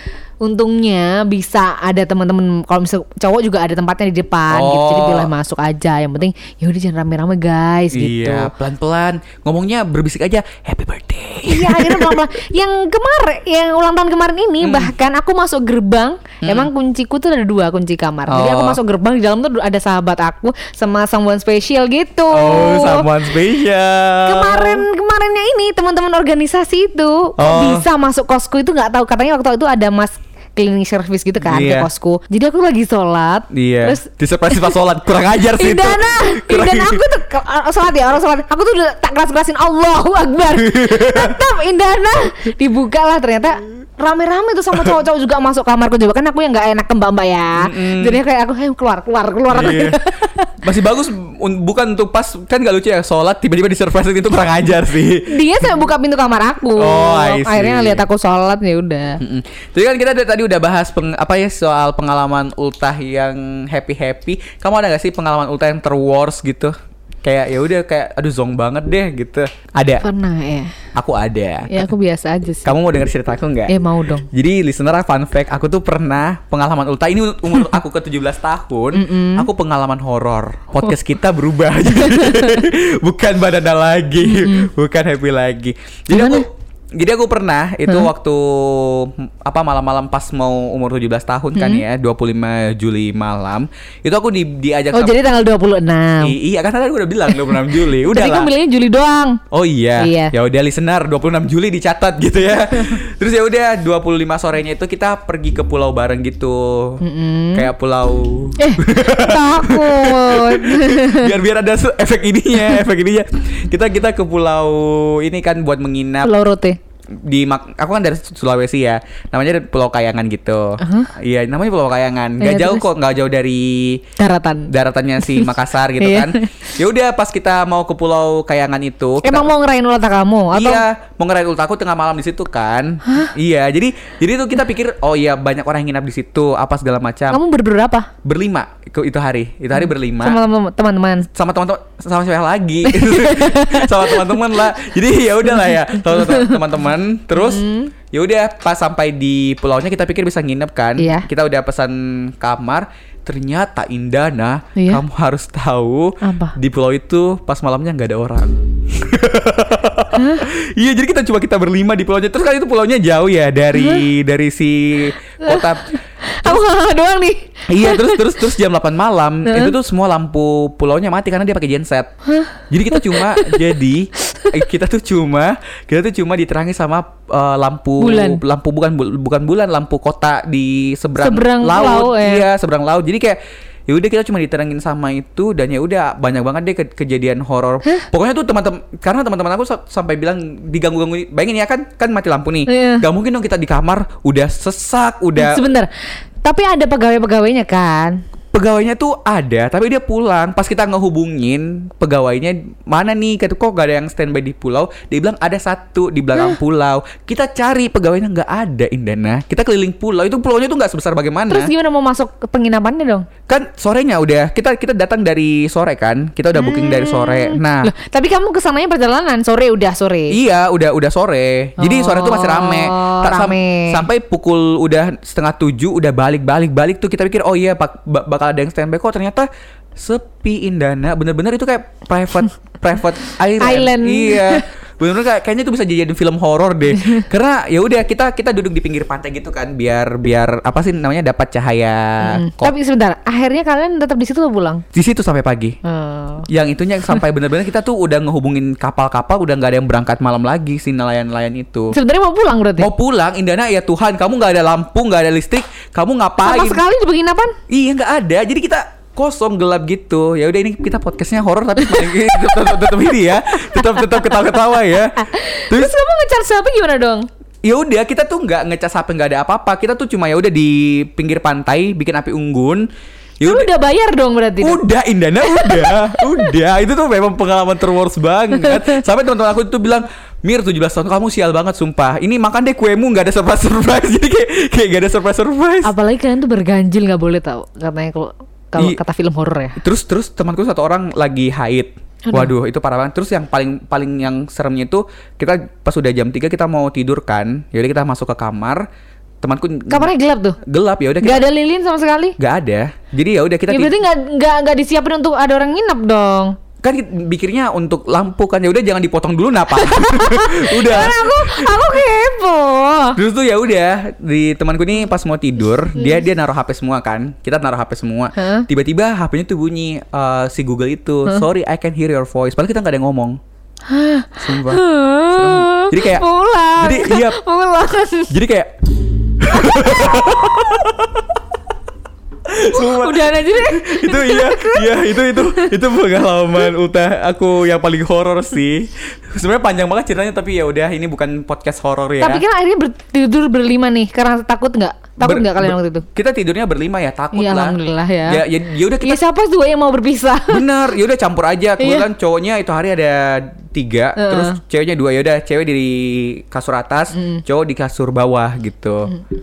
untungnya bisa ada teman-teman kalau misal cowok juga ada tempatnya di depan gitu jadi Oh. boleh masuk aja yang penting yaudah jangan rame-rame guys gitu Iya, pelan-pelan ngomongnya berbisik aja happy birthday. Iya akhirnya pelan-pelan Yang kemarin Yang ulang tahun kemarin ini Hmm. Bahkan aku masuk gerbang Emang kunciku tuh ada dua kunci kamar Jadi aku Oh. masuk gerbang Di dalam tuh ada sahabat aku Sama someone special gitu Oh, someone special. kemarin kemarinnya ini teman-teman organisasi itu kok Oh. bisa masuk kosku itu nggak tahu katanya waktu itu ada mas cleaning service gitu kan Iya. ke kosku jadi aku lagi sholat Iya. terus disurprisein pas sholat kurang ajar sih itu. Indana, Kurang- Indana aku tuh ke- orang sholat ya orang sholat. Aku tuh udah tak keras-kerasin Allahu Akbar. Tetap Indana dibuka lah ternyata rame-rame tuh sama cowok-cowok juga masuk kamarku juga kan aku yang nggak enak ke mbak-mbak ya. Jadi kayak aku "Hey, keluar keluar keluar. Iya. Masih bagus un- bukan untuk pas kan gak lucu ya sholat tiba-tiba disurprisein itu kurang ajar sih. Dia saya buka pintu kamar aku. Oh, I see. Akhirnya lihat aku sholat ya udah. Mm-mm. Jadi kan kita dari tadi udah bahas peng- apa ya soal pengalaman ultah yang happy happy. Kamu ada gak sih pengalaman ultah yang terwars gitu? kayak ya udah kayak aduh zong banget deh gitu. Ada, Pernah ya. aku ada. Ya aku biasa aja sih. Kamu mau denger cerita aku nggak? Eh mau dong. Jadi listener fun fact, aku tuh pernah pengalaman ulta ini umur aku ke 17 tahun, aku pengalaman horor. Podcast kita berubah. Jadi, bukan badana lagi, bukan happy lagi. Jadi aku jadi aku pernah itu waktu apa malam-malam pas mau umur 17 tahun kan ya, 25 Juli malam. Itu aku di, diajak Oh sama- jadi tanggal 26. I- Iya, kan tadi aku udah bilang 26 Juli. Udah Tadi kamu bilangnya Juli doang. Oh iya. Iya. Ya udah listener 26 Juli dicatat gitu ya. Terus ya udah 25 sorenya itu kita pergi ke pulau bareng gitu. Kayak pulau Eh, takut. biar biar ada se- efek ininya, efek ininya. Kita kita ke pulau ini kan buat menginap Pulau Rote. di mak aku kan dari Sulawesi ya. Namanya Pulau Kayangan gitu. Iya, namanya Pulau Kayangan. Gak Uh-huh. Iya, jauh terus? kok, gak jauh dari Daratan. daratannya si Makassar gitu Iya. kan. Ya udah pas kita mau ke Pulau Kayangan itu, kita- Emang mau ngerayain ulang tahun kamu atau Iya, mau ngerayain ultahku tengah malam di situ kan. Iya, jadi jadi itu kita pikir oh iya banyak orang yang nginap di situ apa segala macam. kamu berberapa? Berlima itu, itu hari. Itu hari berlima Sama teman- teman-teman. sama teman-teman sama siapa lagi sama teman-teman lah jadi ya udahlah ya sama teman-teman terus Hmm. ya udah pas sampai di pulaunya kita pikir bisa nginep kan Iya. kita udah pesan kamar ternyata Indana Iya. kamu harus tahu Apa? di pulau itu pas malamnya nggak ada orang Iya jadi kita coba kita berlima di pulaunya terus kan itu pulaunya jauh ya dari dari si kota Aku nggak doang nih. Iya terus terus terus jam 8 malam itu tuh semua lampu pulaunya mati karena dia pakai genset. Jadi kita cuma jadi eh, kita tuh cuma kita tuh cuma diterangi sama eh, lampu Bulan. lampu bukan bul- bukan bulan lampu kota di seberang, Seberang laut, ya. Iya seberang laut. Jadi kayak ya udah kita cuma diterangin sama itu dan ya udah banyak banget deh ke- kejadian horor. Pokoknya tuh teman-teman karena teman-teman aku sa- sampai bilang diganggu-ganggu. Bayangin ya kan kan mati lampu nih. Iya. Gak mungkin dong kita di kamar udah sesak, udah Sebentar. Tapi ada pegawai-pegawainya kan? pegawainya tuh ada tapi dia pulang pas kita ngehubungin pegawainya mana nih kata kok gak ada yang standby di pulau dia bilang ada satu di belakang pulau kita cari pegawainya nggak ada Indana kita keliling pulau itu pulaunya tuh nggak sebesar bagaimana Terus gimana mau masuk ke penginapannya dong? kan sorenya udah kita kita datang dari sore kan kita udah booking dari sore nah Loh, tapi kamu kesananya perjalanan sore udah sore. Iya, udah udah sore. Jadi sore tuh masih rame. sam- Oh, rame. sampai pukul udah setengah tujuh udah balik balik balik tuh kita pikir oh iya bak- ba- bakal ada yang standby kok ternyata sepi Indana bener-bener itu kayak private private island. Island. Iya. Bener-bener kayak, kayaknya itu bisa jadi film horor deh. Karena ya udah kita kita duduk di pinggir pantai gitu kan biar biar apa sih namanya dapat cahaya Hmm. kok. Tapi sebentar, akhirnya kalian tetap di situ atau pulang? Di situ sampai pagi. Oh. Yang itunya sampai bener-bener kita tuh udah ngehubungin kapal-kapal udah nggak ada yang berangkat malam lagi si nelayan-nelayan itu. Sebenarnya mau pulang berarti? Mau pulang, Indana ya Tuhan, kamu nggak ada lampu, nggak ada listrik, kamu ngapain? Sama sekali di penginapan? Iya nggak ada, jadi kita kosong gelap gitu. Ya udah ini kita podcastnya horor tapi tetap tetap ini ya, tetap tetap ketawa-ketawa ya. Terus Terus kamu ngecharge HP gimana dong? ya udah kita tuh nggak ngecas HP nggak ada apa-apa, kita tuh cuma ya udah di pinggir pantai bikin api unggun. Ya Kamu udah, udah bayar dong berarti? dong? udah Indana udah, udah itu tuh memang pengalaman terworst banget. Sampai teman-teman aku tuh bilang Mir 17 tahun kamu sial banget sumpah. Ini makan deh kuemu nggak ada surprise surprise. Jadi kayak kayak gak ada surprise surprise. Apalagi kalian tuh berganjil nggak boleh tahu katanya kalau kalau I- kata film horor ya. Terus terus temanku satu orang lagi haid. Waduh, itu parah banget. Terus yang paling paling yang seremnya itu kita pas udah jam 3 kita mau tidur kan. Yaudah kita masuk ke kamar. Temanku Kamarnya gelap tuh. gelap ya udah kita Gak ada lilin sama sekali. nggak ada. Jadi ya udah kita ya ti- berarti nggak nggak nggak disiapin untuk ada orang nginep dong. kan kita pikirnya untuk lampu kan ya udah jangan dipotong dulu napa. udah. Karena aku aku kepo. Terus tuh ya udah di temanku ini pas mau tidur Hmm. dia dia naruh HP semua kan kita naruh HP semua Hah? tiba-tiba HP-nya tuh bunyi eh, si Google itu sorry I can hear your voice padahal kita nggak ada yang ngomong sumpah Jadi kayak- pulang. jadi iya. pulang. jadi kayak Sumpah, Udah aja deh. itu iya iya itu itu itu pengalaman utah aku yang paling horor sih sebenarnya panjang banget ceritanya tapi ya udah ini bukan podcast horor ya Tapi kan akhirnya ber- tidur berlima nih karena takut nggak? Takut Ber- nggak kalian ber- waktu itu? kita tidurnya berlima ya takut Iya, lah alhamdulillah ya. ya ya, ya udah kita Ya siapa juga yang mau berpisah? Bener, yaudah campur aja. Kebetulan cowoknya itu hari ada tiga, Iya. Heeh. terus Ya Hmm. ceweknya dua. Yaudah, cewek di kasur atas, cowok di kasur bawah gitu.